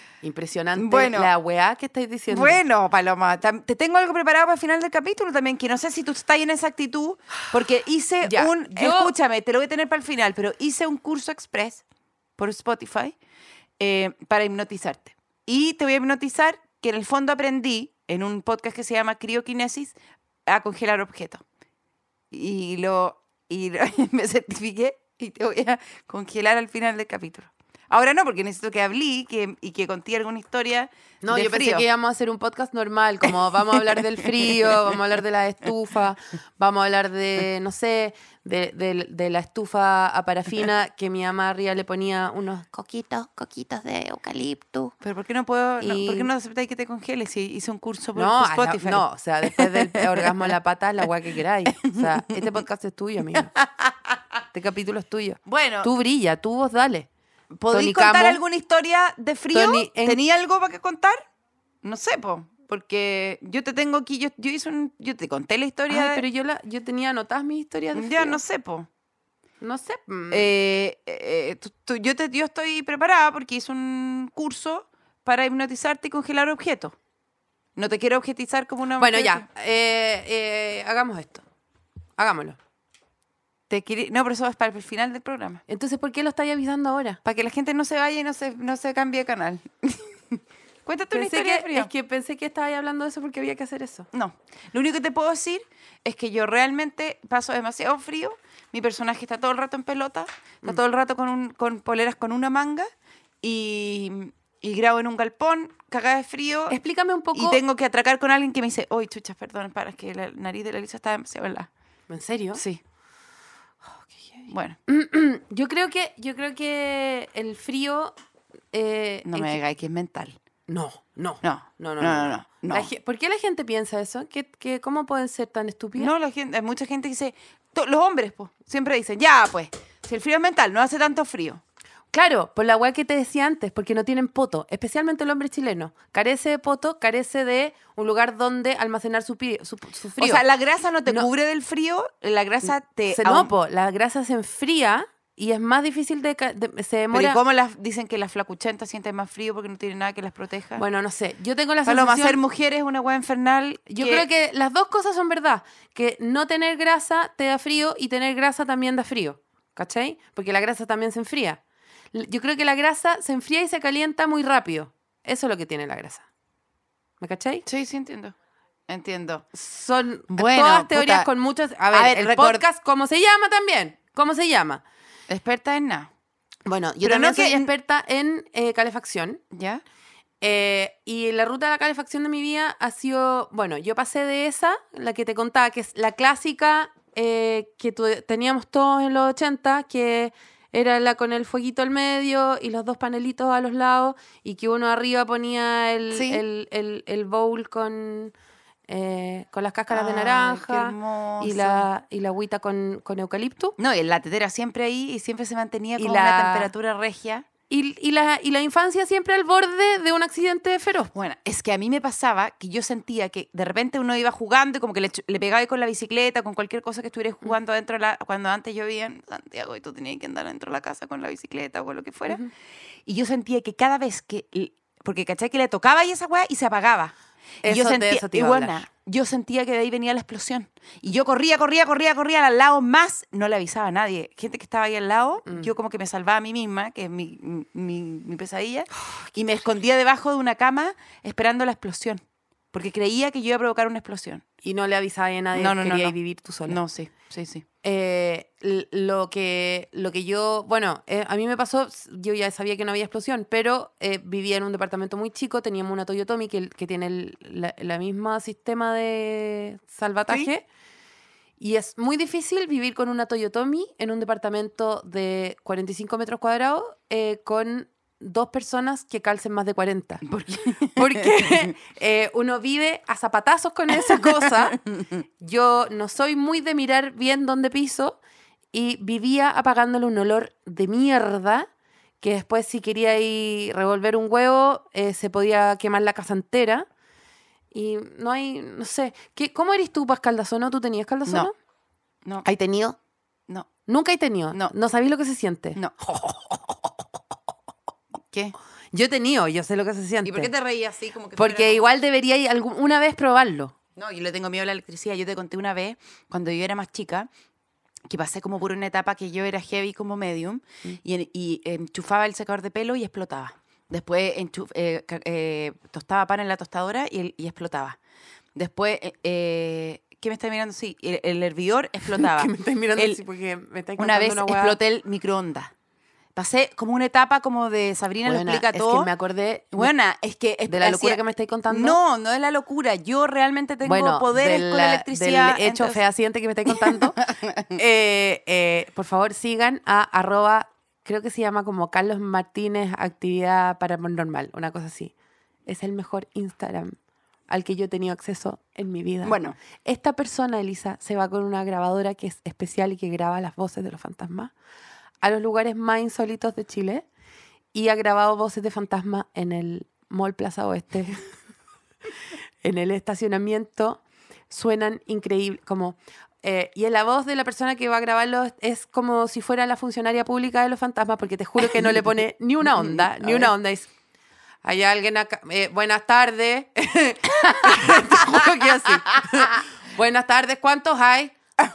Impresionante Bueno. la weá que estáis diciendo. Bueno, Paloma, tam- te tengo algo preparado para el final del capítulo también, que no sé si tú estás en esa actitud, porque hice Ya, un, yo- escúchame, te lo voy a tener para el final, pero hice un curso express por Spotify eh, para hipnotizarte. Y te voy a hipnotizar que en el fondo aprendí en un podcast que se llama Crioquinesis a congelar objetos. Y lo, y lo- me certifiqué y te voy a congelar al final del capítulo. Ahora no, porque necesito que hablé que, y que conté alguna historia. No, de yo pensé frío. que íbamos a hacer un podcast normal, como vamos a hablar del frío, vamos a hablar de la estufa, vamos a hablar de, no sé, de, de- de la estufa a parafina que mi mamá arriba le ponía unos coquitos, coquitos de eucalipto. Pero ¿por qué no puedo? no, ¿Por Y- qué no aceptáis que te congeles si hice un curso por, No, por a la- Spotify? no, o sea, después del orgasmo en la pata, la weá que queráis. O sea, este podcast es tuyo, amiga. Este capítulo es tuyo. Bueno, Tú brilla, tú vos dale. Tony ¿podéis contar Camo. alguna historia de frío? Tony en- ¿Tenía algo para que contar? No sé, po, porque yo te tengo aquí, yo, yo hice un, yo te conté la historia. Ay, de- pero yo, la, yo tenía anotadas mis historias de ya frío. no sé, po. No sé. mm. Eh, eh, tú- tú- yo, te, yo estoy preparada porque hice un curso para hipnotizarte y congelar objetos. No te quiero objetizar como una. Bueno, mujer ya. eh, eh, hagamos esto. Hagámoslo. que- Te quiere- no, pero eso es para el final del programa. Entonces, ¿por qué lo estáis avisando ahora? Para que la gente no se vaya y no se, no se cambie de canal. Cuéntate una Pensé historia de que, frío. es que pensé que estabais hablando de eso porque había que hacer eso. No. Lo único que te puedo decir es que yo realmente paso demasiado frío. Mi personaje está todo el rato en pelota, Mm. está todo el rato con, un- con poleras con una manga y, y grabo en un galpón, cagada de frío. Explícame un poco. Y tengo que atracar con alguien que me dice, oye, chuchas, perdón, para, es que la nariz de la Lisa está demasiado helada. ¿En serio? Sí. Oh, Bueno, Yo creo que, yo creo que el frío. eh, no en me que- digáis que es mental. No, no. No, No, no, no, no, no, no, no. La ge- ¿Por qué la gente piensa eso? ¿Qué, qué- cómo pueden ser tan estúpidos? No, la gente, hay mucha gente que dice, to- los hombres, pues, siempre dicen, ya, pues, si el frío es mental, no hace tanto frío. Claro, por la weá que te decía antes, porque no tienen poto, especialmente el hombre chileno. Carece de poto, carece de un lugar donde almacenar su, pi- su, su frío. O sea, la grasa no te No. cubre del frío, la grasa te... se, aún- no, po, la grasa se enfría y es más difícil de... ca- de- se Pero ¿y demora... cómo las, dicen que las flacuchentas sienten más frío porque no tienen nada que las proteja? Bueno, no sé. Yo tengo la Paloma, ser sensación... mujer es una hueá infernal. Yo creo que las dos cosas son verdad. Que no tener grasa te da frío y tener grasa también da frío. ¿Cachai? Porque la grasa también se enfría. L- Yo creo que la grasa se enfría y se calienta muy rápido. Eso es lo que tiene la grasa. ¿Me cachai? Sí, sí, entiendo. Entiendo. Son Bueno, todas teorías puta. con muchas... A ver, ver, el record- podcast, ¿cómo se llama también? ¿Cómo se llama? Experta en nada. Bueno, yo Pero también no soy que- experta en eh, calefacción. ¿Ya? Eh, y la ruta de la calefacción de mi vida ha sido, bueno, yo pasé de esa, la que te contaba, que es la clásica eh, que tu- teníamos todos en los 80, que era la con el fueguito al medio y los dos panelitos a los lados, y que uno arriba ponía el, Sí. el, el- el bowl con, eh, con las cáscaras de Ay, qué naranja y hermoso. la, y la agüita con, con eucalipto. No, y la tetera siempre ahí y siempre se mantenía Y con una la- temperatura regia. Y, y la, y la infancia siempre al borde de un accidente feroz. Bueno, es que a mí me pasaba que yo sentía que de repente uno iba jugando y como que le, ch- le pegaba ahí con la bicicleta, con cualquier cosa que estuviera jugando adentro de la... Cuando antes yo vivía en Santiago y tú tenías que andar dentro de la casa con la bicicleta o con lo que fuera. Ujú. Y yo sentía que cada vez que... l- Porque caché que le tocaba y esa weá y se apagaba. y Eso yo te- sentía... eso te y iba a hablar. weona, yo sentía que de ahí venía la explosión. Y yo corría, corría, corría, corría al lado más, no le avisaba a nadie. Gente que estaba ahí al lado, yo como que me salvaba a mí misma, que es mi, mi, mi pesadilla, y me escondía debajo de una cama esperando la explosión, porque creía que yo iba a provocar una explosión. Y no le avisaba a nadie No, que no, no, quería no. vivir tú sola. No, sí, sí, sí. Eh, l- lo, que, lo que yo, bueno, eh, a mí me pasó, s- yo ya sabía que no había explosión, pero eh, vivía en un departamento muy chico, teníamos una Toyotomi que, el- que tiene el la, la misma sistema de salvataje. Y es muy difícil vivir con una Toyotomi en un departamento de 45 metros cuadrados eh, con dos personas que calcen más de 40. ¿Por qué? Porque eh, uno vive a zapatazos con esa cosa. Yo no soy muy de mirar bien dónde piso y vivía apagándole un olor de mierda que después si quería ir revolver un huevo eh, se podía quemar la casa entera. Y no hay, no sé, ¿qué, ¿cómo eres tú, Pascal Dazono? ¿Tú tenías caldazono? No. No, ¿Hay tenido? no, Nunca he tenido. No. No sabéis lo que se siente. no. ¿Qué? Yo he tenido, yo sé lo que se siente. ¿Y por qué te reías así? Como que fuera- Porque igual debería ir algún- una vez probarlo. No, yo le tengo miedo a la electricidad. Yo te conté una vez, cuando yo era más chica, que pasé como por una etapa que yo era heavy como medium Mm. y, en- y enchufaba el secador de pelo y explotaba. Después enchuf- eh, ca- eh, tostaba pan en la tostadora y, el- y explotaba. Después, eh, eh, ¿qué me está mirando? Sí, el, el hervidor explotaba. Que me estáis mirando Ah. El- así porque me estáis una contando vez hueá. exploté el microondas. Pasé como una etapa como de Sabrina Buena, lo explica es todo. que me acordé Buena, es que... es- de la locura hacía- que me estáis contando. No, no es la locura. Yo realmente tengo bueno, poderes de con la- electricidad. Del hecho entonces- fehaciente que me estáis contando. Eh, eh, por favor, sigan a arroba, creo que se llama como Carlos Martínez Actividad Paranormal, una cosa así. Es el mejor Instagram al que yo he tenido acceso en mi vida. Bueno, Esta persona, Elisa, se va con una grabadora que es especial y que graba las voces de los fantasmas a los lugares más insólitos de Chile y ha grabado voces de fantasmas en el Mall Plaza Oeste, en el estacionamiento. Suenan increíble, como... eh, y en la voz de la persona que va a grabarlo es- es como si fuera la funcionaria pública de los fantasmas, porque te juro que no le pone ni una onda, ni una onda. Es, hay alguien acá. Eh, buenas tardes. Te juro que así. buenas tardes, ¿cuántos hay?